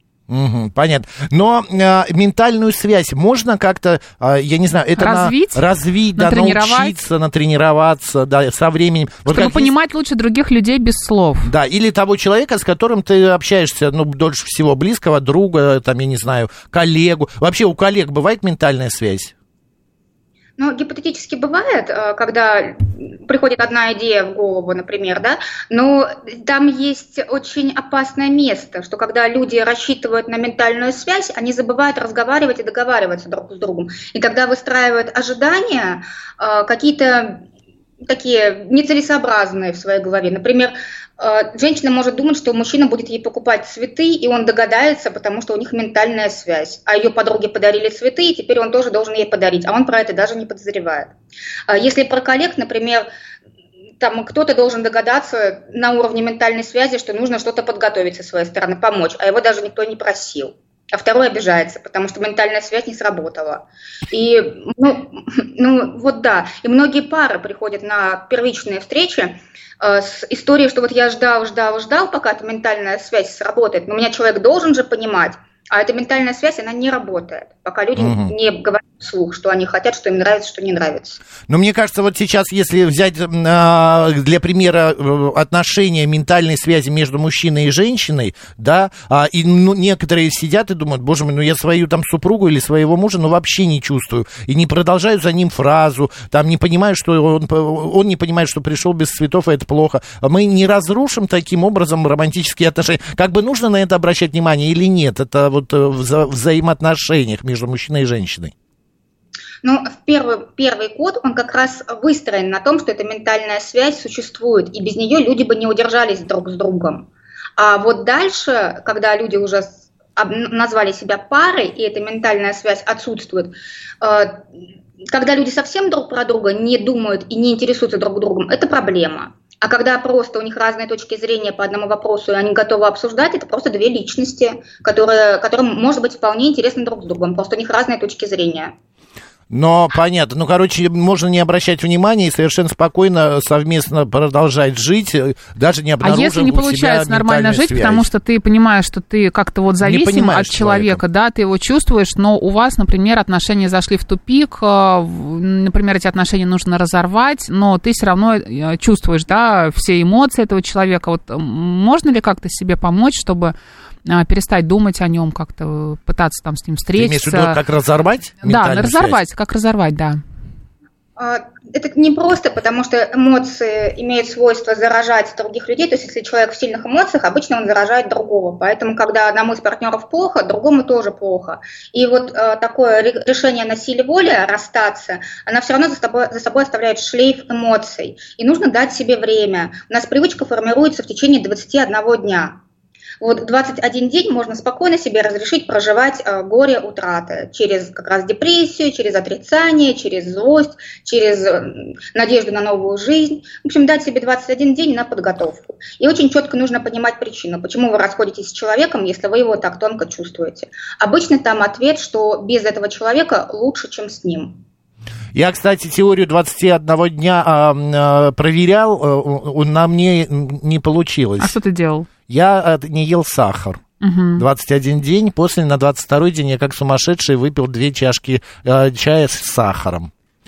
Мгм, понятно. Но э, ментальную связь можно как-то, э, я не знаю, это на- Развить? развить, да, Натренировать? научиться, натренироваться, да, со временем. Вот Чтобы как есть- понимать лучше других людей без слов. Да, или того человека, с которым ты общаешься, ну, дольше всего близкого, друга, там, я не знаю, коллегу. Вообще у коллег бывает ментальная связь? Ну, гипотетически бывает, э, когда приходит одна идея в голову, например, да, но там есть очень опасное место, что когда люди рассчитывают на ментальную связь, они забывают разговаривать и договариваться друг с другом. И тогда выстраивают ожидания э, какие-то такие нецелесообразные в своей голове. Например, э, женщина может думать, что мужчина будет ей покупать цветы, и он догадается, потому что у них ментальная связь. А ее подруге подарили цветы, и теперь он тоже должен ей подарить, а он про это даже не подозревает. А Если про коллег, например, там кто-то должен догадаться на уровне ментальной связи, что нужно что-то подготовить со своей стороны, помочь, а его даже никто не просил. А второй обижается, потому что ментальная связь не сработала. И, ну, ну, вот да. И многие пары приходят на первичные встречи э, с историей, что вот я ждал, ждал, ждал, пока эта ментальная связь сработает. Но меня человек должен же понимать, а эта ментальная связь, она не работает, пока люди Мгм. не говорят вслух, что они хотят, что им нравится, что не нравится. Но мне кажется, вот сейчас, если взять м, а, для примера э, отношения ментальной связи между мужчиной и женщиной, да, а, и ну, некоторые сидят и думают, боже мой, ну я свою там супругу или своего мужа, ну вообще не чувствую, и не продолжаю за ним фразу, там не понимаю, что он, п- он не понимает, что пришел без цветов, и это плохо. А Мы не разрушим таким образом романтические отношения. Как бы нужно на это обращать внимание или нет? Это вот э, в вза- взаимоотношениях между мужчиной и женщиной. Ну, в первый, первый год он как раз выстроен на том, что эта ментальная связь существует, и без нее люди бы не удержались друг с другом. А вот дальше, когда люди уже с- об- назвали себя парой, и эта ментальная связь отсутствует, э, когда люди совсем друг про друга не думают и не интересуются друг другом, это проблема. А когда просто у них разные точки зрения по одному вопросу, и они готовы обсуждать, это просто две личности, которые, которым может быть вполне интересно друг с другом, просто у них разные точки зрения. Но понятно. Ну, короче, можно не обращать внимания и совершенно спокойно совместно продолжать жить, э, даже не А обнаружив если не у себя получается нормально ментальную жить, связь. потому что ты понимаешь, что ты как-то вот зависим понимаешь от человека, да, ты его чувствуешь, но у вас, например, отношения зашли в тупик, э, в- например, эти отношения нужно разорвать, но ты все равно э, чувствуешь, да, все эмоции этого человека. Вот м, можно ли как-то себе помочь, чтобы а, перестать думать о нем, как-то э, пытаться там с ним Ты имеешь в виду, встретиться? как разорвать? Да, ментальную связь? разорвать, как разорвать, да. А, Это не просто, потому что эмоции имеют свойство заражать других людей. То есть, если человек в сильных эмоциях, обычно он заражает другого. Поэтому, когда одному из партнеров плохо, другому тоже плохо. И вот э, такое ре- решение на силе воли расстаться, она все равно за собой, за собой оставляет шлейф эмоций. И нужно дать себе время. У нас привычка формируется в течение 21 дня. Вот 21 день можно спокойно себе разрешить проживать э, горе утраты через как раз депрессию, через отрицание, через злость, через э, надежду на новую жизнь. В общем, дать себе 21 день на подготовку. И очень четко нужно понимать причину, почему вы расходитесь с человеком, если вы его так тонко чувствуете. Обычно там ответ, что без этого человека лучше, чем с ним. Я, кстати, теорию 21 дня а, а, проверял, а, у- у- на мне не получилось. А что ты делал? Я а, не ел сахар. Мгм. 21 день, после на 22 день я как сумасшедший выпил две чашки а, чая с сахаром.